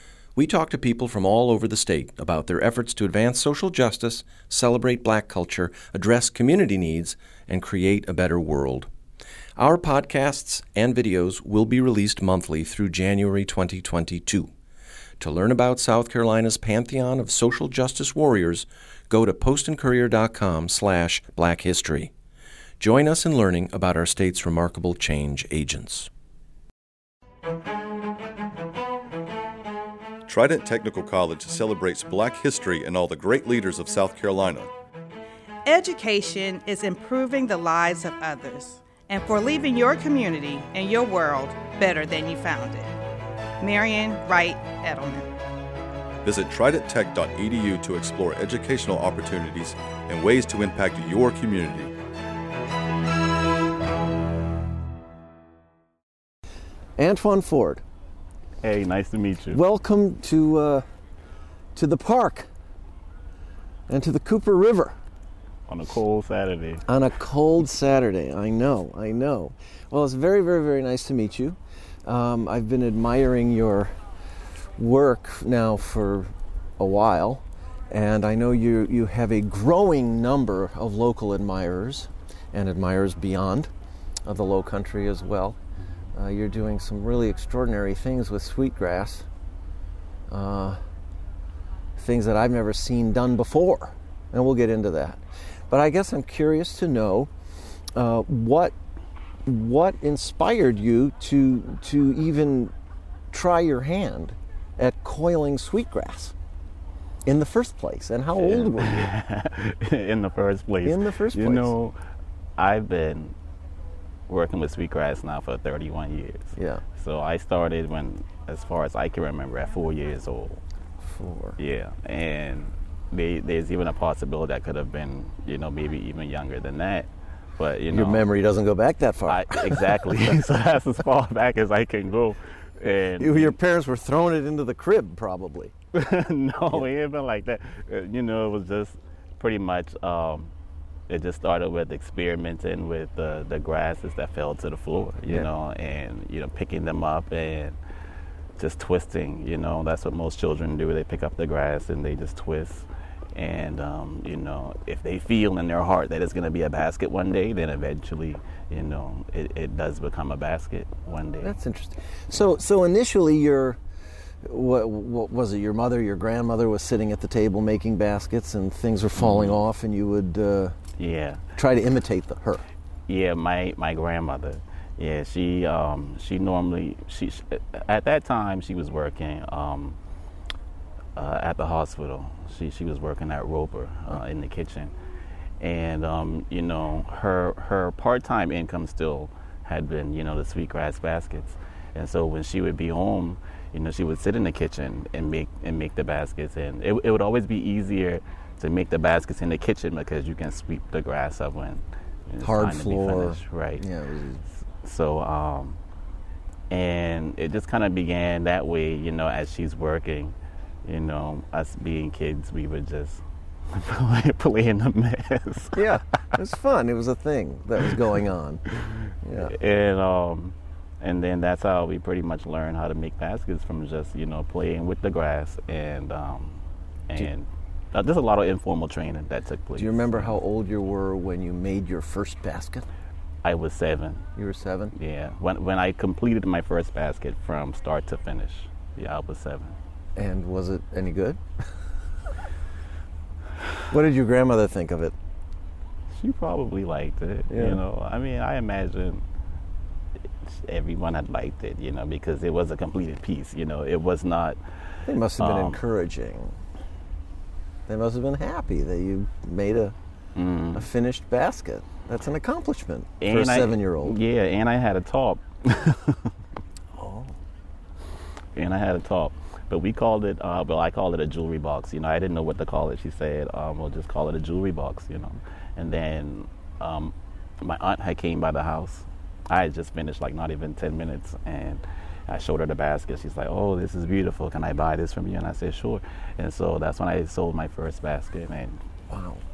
We talk to people from all over the state about their efforts to advance social justice, celebrate black culture, address community needs, and create a better world. Our podcasts and videos will be released monthly through January 2022. To learn about South Carolina's pantheon of social justice warriors, go to postandcourier.com slash black history. Join us in learning about our state's remarkable change agents. Trident Technical College celebrates black history and all the great leaders of South Carolina. Education is improving the lives of others and for leaving your community and your world better than you found it. Marian Wright Edelman. Visit tridenttech.edu to explore educational opportunities and ways to impact your community. Antwon Ford, Hey, nice to meet you. welcome to uh, to the park and to the Cooper River on a cold Saturday. on a cold Saturday. I know, I know. Well, it's very, very, very nice to meet you. Um, I've been admiring your work now for a while, and I know you you have a growing number of local admirers and admirers beyond of the Low Country as well. Uh, you're doing some really extraordinary things with sweetgrass, uh, things that I've never seen done before, and we'll get into that. But I guess I'm curious to know uh, what what inspired you to to even try your hand at coiling sweetgrass in the first place, and how old were you? in the first place. In the first place. You know, I've been working with sweetgrass now for 31 years. Yeah, So I started when, as far as I can remember, at four years old. four. Yeah, and they, there's even a possibility that could have been, you know, maybe even younger than that. But you know, Your memory doesn't go back that far. I, exactly. so that's as far back as I can go. And You- Your parents were throwing it into the crib, probably. no, ain't been like that. Uh, You know, it was just pretty much. Um, it just started with experimenting with the the grasses that fell to the floor. You Yeah. know, and you know picking them up and just twisting. You know, that's what most children do. They pick up the grass and they just twist. And um, you know, if they feel in their heart that it's going to be a basket one day, then eventually, you know, it, it does become a basket one day. That's interesting. So, so initially, your what, what was it? Your mother, your grandmother was sitting at the table making baskets, and things were falling off, and you would uh, yeah. try to imitate the, her. Yeah, my my grandmother. Yeah, she um, she normally she at that time she was working um, uh, at the hospital. She she was working at Roper uh, in the kitchen, and um, you know her her part time income still had been you know the sweetgrass baskets, and so when she would be home, you know she would sit in the kitchen and make and make the baskets, and it it would always be easier to make the baskets in the kitchen because you can sweep the grass up when it's Hard time to be floor. right? Yeah, So, um, and it just kind of began that way, you know, as she's working, you know, us being kids, we would just play, play in the mess. yeah, it was fun. It was a thing that was going on. Yeah. and um, and then that's how we pretty much learned how to make baskets from just you know playing with the grass and um, and uh, there's a lot of informal training that took place. Do you remember how old you were when you made your first basket? I was seven. You were seven. Yeah, when when I completed my first basket from start to finish. Yeah, I was seven. And was it any good? what did your grandmother think of it? She probably liked it. Yeah. You know, I mean, I imagine everyone had liked it. You know, because it was a completed piece. You know, it was not. They must have been Um, encouraging. They must have been happy that you made a, a finished basket. That's an accomplishment for a seven-year-old. Yeah, and I had a top. Oh, and I had a top. But we called it, uh, well, I called it a jewelry box. You know, I didn't know what to call it. She said, um, we'll just call it a jewelry box, you know. And then um, my aunt had came by the house. I had just finished like not even 10 minutes. And I showed her the basket. She's like, oh, this is beautiful. Can I buy this from you? And I said, sure. And so that's when I sold my first basket. And wow.